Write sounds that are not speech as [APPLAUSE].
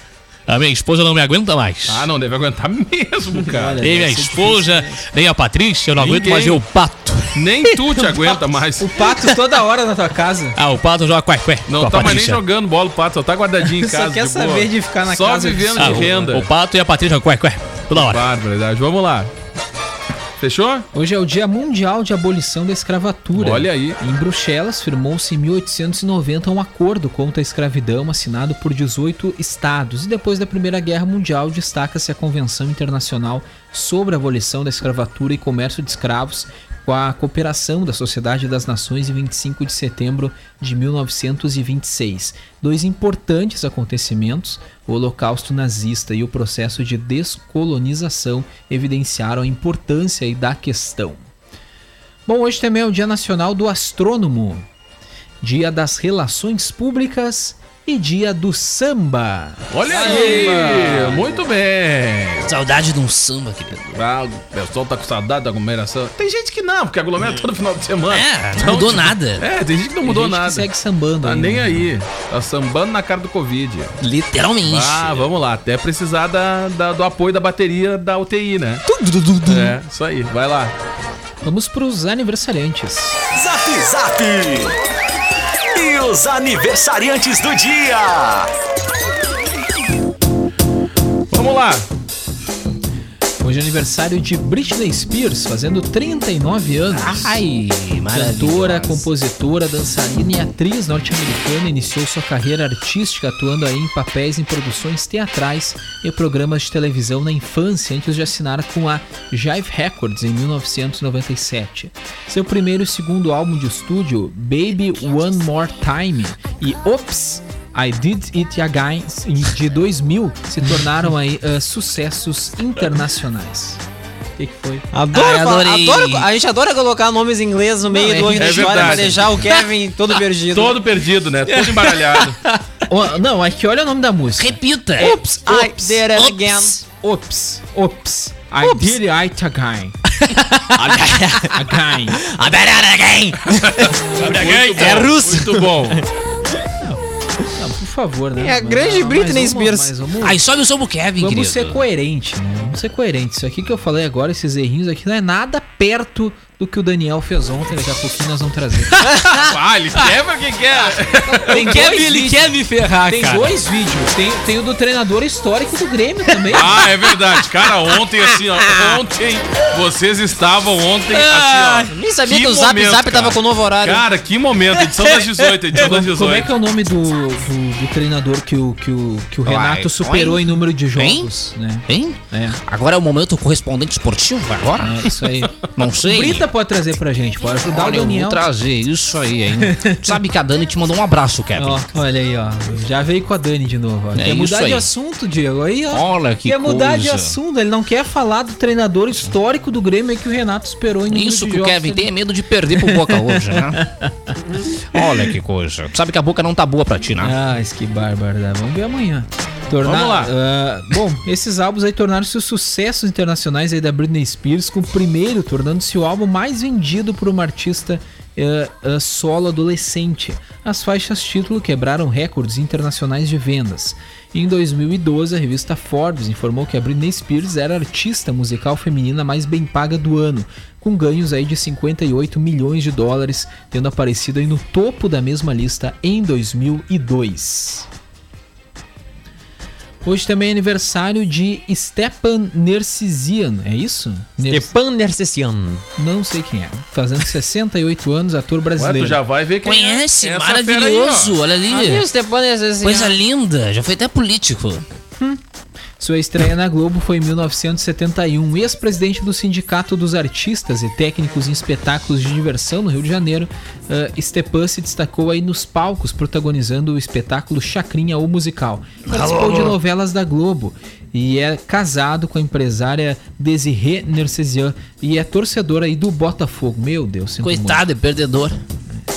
a minha esposa não me aguenta mais. Ah, não deve aguentar mesmo, cara. Olha, nem minha deve ser esposa, nem a Patrícia, eu não aguento né? Ninguém. mais ver o pato. Nem tu te aguenta mais. O pato toda hora na tua casa. Ah, o pato joga quai, quai. Não com a tá mais nem Patrícia. jogando bola, o pato, só tá guardadinho em Só casa. quer boa. saber de ficar na só casa de vivendo de, Ah, o- renda. O, pato e a Patrícia jogam quai, quai. Toda hora. Barbaridade. Vamos lá. Fechou? Hoje é o Dia Mundial de Abolição da Escravatura. Olha aí. Em Bruxelas, firmou-se em 1890 um acordo contra a escravidão assinado por 18 estados. E depois da Primeira Guerra Mundial, destaca-se a Convenção Internacional sobre a Abolição da Escravatura e Comércio de Escravos, com a cooperação da Sociedade das Nações em 25 de setembro de 1926. Dois importantes acontecimentos, o Holocausto nazista e o processo de descolonização, evidenciaram a importância aí da questão. Bom, hoje também é o Dia Nacional do Astrônomo, Dia das Relações Públicas e Dia do Samba. Olha aí! Muito bem! Saudade de um samba, querido. Ah, o pessoal tá com saudade da aglomeração. Tem gente que não, porque aglomera todo final de semana. Então, É, não mudou nada. É, tem gente que não Hum. Tem mudou gente que nada. segue sambando Tá aí, nem né? aí. Tá sambando na cara do Covid. Literalmente. Ah, vamos lá. Até precisar da, da- do apoio da bateria da UTI, né? É, isso aí. Vai lá. Vamos para os aniversariantes. Zap Zap. E os aniversariantes do dia. Vamos lá. Hoje é aniversário de Britney Spears, fazendo 39 anos. Ai, Cantora, maravilhosa. compositora, dançarina e atriz norte-americana, iniciou sua carreira artística atuando aí em papéis em produções teatrais e programas de televisão na infância, antes de assinar com a Jive Records em 1997. Seu primeiro e segundo álbum de estúdio, Baby One More Time e Ops! I Did It Again de 2000 se tornaram aí ah, sucessos internacionais. O que, que foi? Adoro, Ai, falar- adorei. adoro- A gente adora colocar nomes em inglês no meio é do ano da ridículo. história É pra verdade. deixar o Kevin todo perdido. Todo perdido, né? Todo embaralhado. Ó, não, é que olha o nome da música. Repita. Ops, I did it again. Ops, ops. I did it again. again. I did it again. É russo. Muito bom. Não, por favor, né? É a grande Mas Britney É, vamos- Spears. mas vamos, Aí sobe o som pro Kevin, vamos querido. ser coerente, né? vamos ser coerentes. Isso aqui que eu falei agora, esses errinhos aqui, não é nada perto do que o Daniel fez ontem. Daqui a pouquinho nós vamos [LAUGHS] trazer. Ah, ele quebra o que quer. Tem Quer me- dois ele vídeos. quer me ferrar, Tem cara. dois vídeos. Tem, tem o do treinador histórico do Grêmio também. Ah, é verdade. Cara, ontem, assim, ó. Ontem, vocês estavam ontem, assim, ó. Nem sabia que, o Zap momento, Zap tava cara. com o novo horário. Cara, que momento. Edição das 18, edição das Como, 18. como é que é o nome do, do, do treinador que o, que o, que o Renato superou em número de jogos? Né? Hein? É, Agora é o momento correspondente esportivo? Agora? é, isso [LAUGHS] aí. Não sei. Brita pode trazer pra gente, pode ajudar Olha, eu o vou Daniel. trazer isso aí, [LAUGHS] hein? Tu Sabe que a Dani te mandou um abraço, Kevin. Ó, olha aí, ó. Já veio com a Dani de novo. Ó. É quer isso mudar aí. de assunto, Diego. Aí, ó. Olha que quer mudar de coisa. assunto. Ele não quer falar do treinador histórico do Grêmio que o Renato esperou em número Isso de que o jogos. Kevin tem é medo de perder pro Boca hoje, [LAUGHS] né? Olha que coisa. Tu Sabe que a Boca não tá boa pra ti, né? Ah, isso que bárbaro, né? Vamos ver amanhã. Tornar, Vamos lá. ah, bom, esses álbuns aí tornaram-se os sucessos internacionais aí da Britney Spears, com o primeiro tornando-se o álbum mais vendido por uma artista ah, ah, solo adolescente. As faixas título quebraram recordes internacionais de vendas. Em 2012, a revista Forbes informou que a Britney Spears era a artista musical feminina mais bem paga do ano, com ganhos aí de 58 milhões de dólares, tendo aparecido aí no topo da mesma lista em 2002. Hoje também é aniversário de Stepan Nercisian, é isso? Ner- Stepan Nercessian. Não sei quem é. Fazendo 68 anos, ator Ué, tu brasileiro. já vai ver quem Conhece, é. Essa fera aí, ó. Ah, maravilhoso. Olha Ih, o ali. Stepan Nercessian. Coisa linda. Já foi até político. Sua estreia na Globo foi em 1971. Ex-presidente do Sindicato dos Artistas e Técnicos em Espetáculos de Diversão no Rio de Janeiro, eh, Stepan se destacou aí nos palcos, protagonizando o espetáculo Chacrinha ou Musical. Participou de novelas da Globo e é casado com a empresária Desirê Nercesian e é torcedor aí do Botafogo. Meu Deus, sinto muito. Coitado, é perdedor.